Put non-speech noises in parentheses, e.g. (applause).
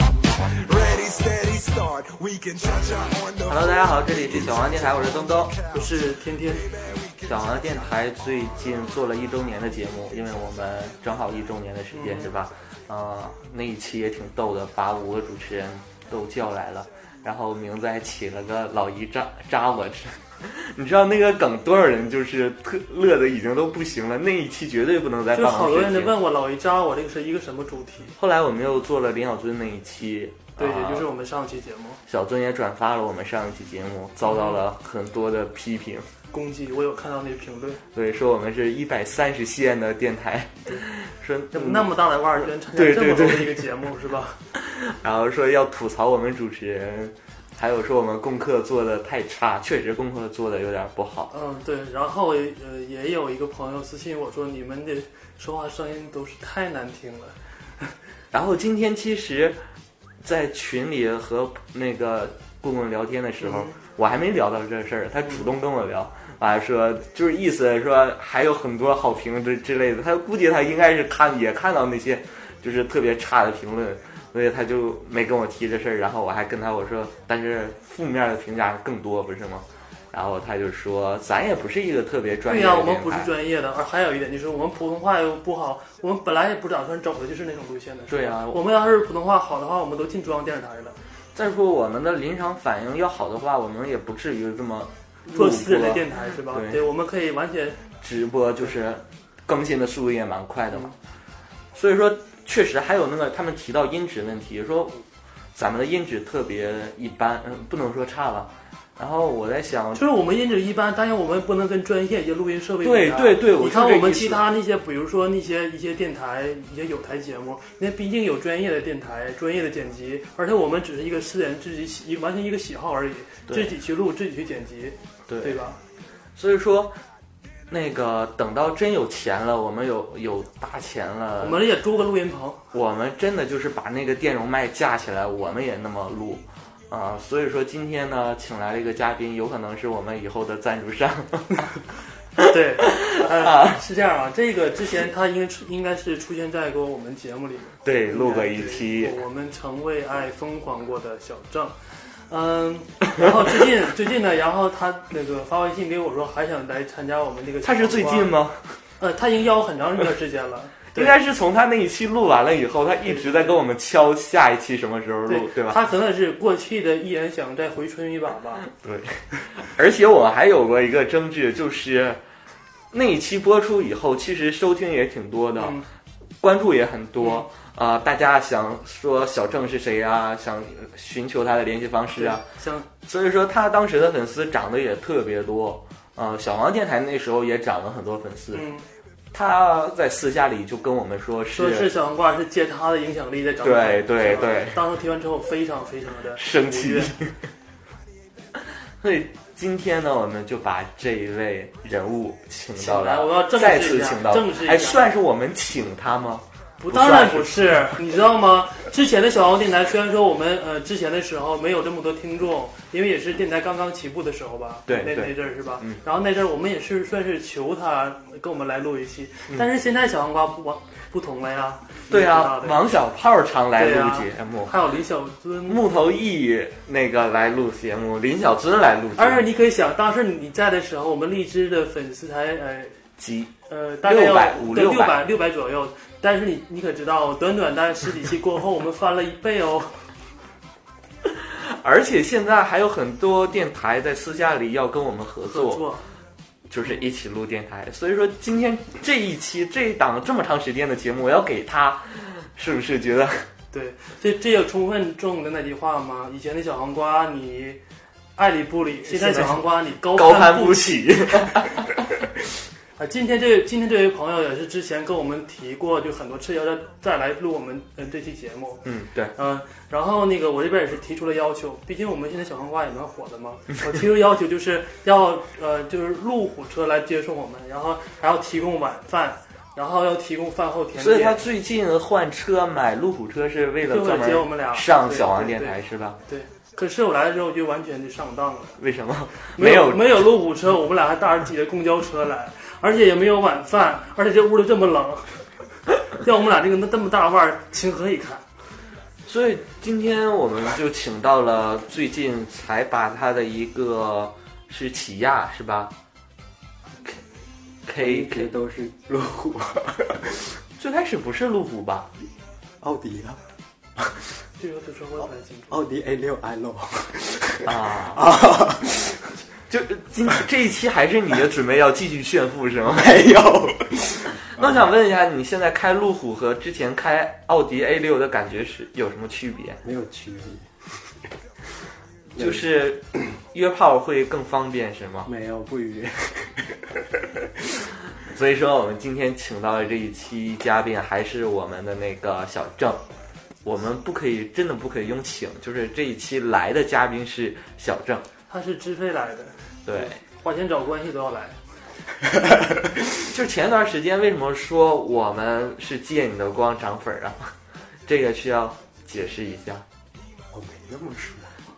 Ready, steady, start. We can cha cha on the Hello，大家好，这里是小黄电台，我是东东。不是天天小黄电台最近做了一周年的节目，因为我们正好一周年的时间，是吧？呃，那一期也挺逗的，把五个主持人都叫来了，然后名字还起了个“老姨扎扎我吃”， (laughs) 你知道那个梗多少人就是特乐的已经都不行了，那一期绝对不能在就办好公多室人得听。问我老姨扎我这个是一个什么主题？后来我们又做了林小尊那一期，对，啊也就是我们上期节目小尊也转发了我们上一期节目，遭到了很多的批评。攻击，我有看到那个评论，对，说我们是一百三十线的电台，说怎么那么大的腕儿，居然参加嗯对这对么多的对一个节目是吧？嗯然后说要吐槽我们主持人，还有说我们功课做的太差，确实功课做的有点不好。嗯，对。然后呃，也有一个朋友私信我说，你们的说话声音都是太难听了。然后今天其实，在群里和那个顾问聊天的时候，啊嗯我还没聊到这事儿，他主动跟我聊，完、说就是意思说还有很多好评之之类的，他估计他应该是看也看到那些就是特别差的评论。所以他就没跟我提这事儿，然后我还跟他我说，但是负面的评价更多，不是吗？然后他就说，咱也不是一个特别专对业呀、的我电台，们不是专业的，而还有一点就是我们普通话又不好，我们本来也不打算走的就是那种路线的。是吧对呀我们要是普通话好的话，我们都进中央电视台了。再说我们的临场反应要好的话，我们也不至于这么做录私人的播电台是吧？对对，我们可以完全直播就是更新的速度也蛮快的嘛。嗯所以说，确实还有那个他们提到音质问题，说咱们的音质特别一般，嗯，不能说差吧。然后我在想，就是我们音质一般，但是我们不能跟专业一些录音设备比啊对对对我你看就这我们意思其他那些，比如说那些一些电台、一些有台节目，那毕竟有专业的电台、专业的剪辑，而且我们只是一个私人自己喜，完全一个喜好而已，对自己去录、自己去剪辑，对对吧？所以说那个等到真有钱了，我们有有大钱了，我们也租个录 (laughs) 音棚，我们真的就是把那个电容麦架起来，我们也那么录。啊、所以说今天呢，请来了一个嘉宾，有可能是我们以后的赞助商。 (laughs) 对，呃， (laughs) 是这样啊。这个之前他应该出应该是出现在过我们节目里面。对，录过一期，我们曾为爱疯狂过的小郑，嗯， (laughs) 然后最近 (laughs) 最近呢，然后他那个发微信给我说，还想来参加我们这个。他是最近？吗？呃，他已经邀我很长一段时间 (laughs) 了，应对该是从他那一期录完了以后，他一直在跟我们敲下一期什么时候录，对吧？他可能是过去的艺人想再回春一把吧。对。而且我还有过一个争执，就是那一期播出以后，其实收听也挺多的，嗯，关注也很多啊、大家想说小郑是谁啊，想寻求他的联系方式对啊，，像所以说他当时的粉丝涨得也特别多。呃，小王电台那时候也涨了很多粉丝，嗯，他在私下里就跟我们说说是小黄瓜是借他的影响力在找对我们对是吧对当时听完之后非常非常的生愉气悦。 (laughs) 所以今天呢，我们就把这一位人物请到请来我要了，正式一下再次请到正式一，下哎，算是我们请他吗？不，不算当然不是， (laughs) 你知道吗？之前的小王电台，虽然说我们呃之前的时候没有这么多听众，因为也是电台刚刚起步的时候吧，对那对那阵儿是吧？嗯然后那阵儿我们也是算是求他跟我们来录一期，但是现在小黄瓜不往不同了呀，对你也啊知，道的王小炮常来录对啊节目，还有李小尊。木头毅那个来录节目，林小尊来录节目，而且你可以想，当时你在的时候，我们荔枝的粉丝才呃集呃大概要600五对600六百六百左右，但是你你可知道，短短的十几期过后，我们翻了一倍哦。而且现在还有很多电台在私下里要跟我们合合作，作，就是一起录电台。所以说今天这一期这一档这么长时间的节目，我要给他，是不是觉得对，这这有充分证明的那句话吗？以前的小黄瓜你爱理不理，现在小黄瓜你高高攀攀不不起起？啊！今天这今天这位朋友也是之前跟我们提过，就很多次要再再来录我们呃这期节目。嗯，对。嗯，然后那个我这边也是提出了要求，毕竟我们现在小黄瓜也蛮火的嘛。嗯我提出要求就是要呃，就是路虎车来接送我们，然后还要提供晚饭，然后要提供饭后甜点，所以他最近换车买路虎车是为了就为专了接我门们俩上小王电台是吧？对，可是我来了之后就完全就上当了，为什么没有？没有路虎车，我们俩还搭着挤着公交车来，而且也没有晚饭，而且这屋里这么冷， (laughs) 要我们俩这个那这么大腕儿，情何以堪？所以今天我们就请到了最近才把他的一个是起亚是吧？K 一 K 直都是路虎、最开始不是路虎吧？ (laughs) 奥迪啊，这个就是我也不太清楚。奥迪 A 六 L。 (laughs) 啊，就呃今这一期还是你的准备要继续炫富是吗？没有，那我想问一下，你现在开路虎和之前开奥迪 A 六的感觉是有什么区别？没有区别，就是约炮会更方便是吗？没有不约，所以说，我们今天请到的这一期嘉宾还是我们的那个小郑。我们不可以，真的不可以用请，就是这一期来的嘉宾是小郑。他是支飞来的，对，花钱找关系都要来。就前段时间为什么说我们是借你的光涨粉儿啊？这个需要解释一下。我没那么 (laughs) 说，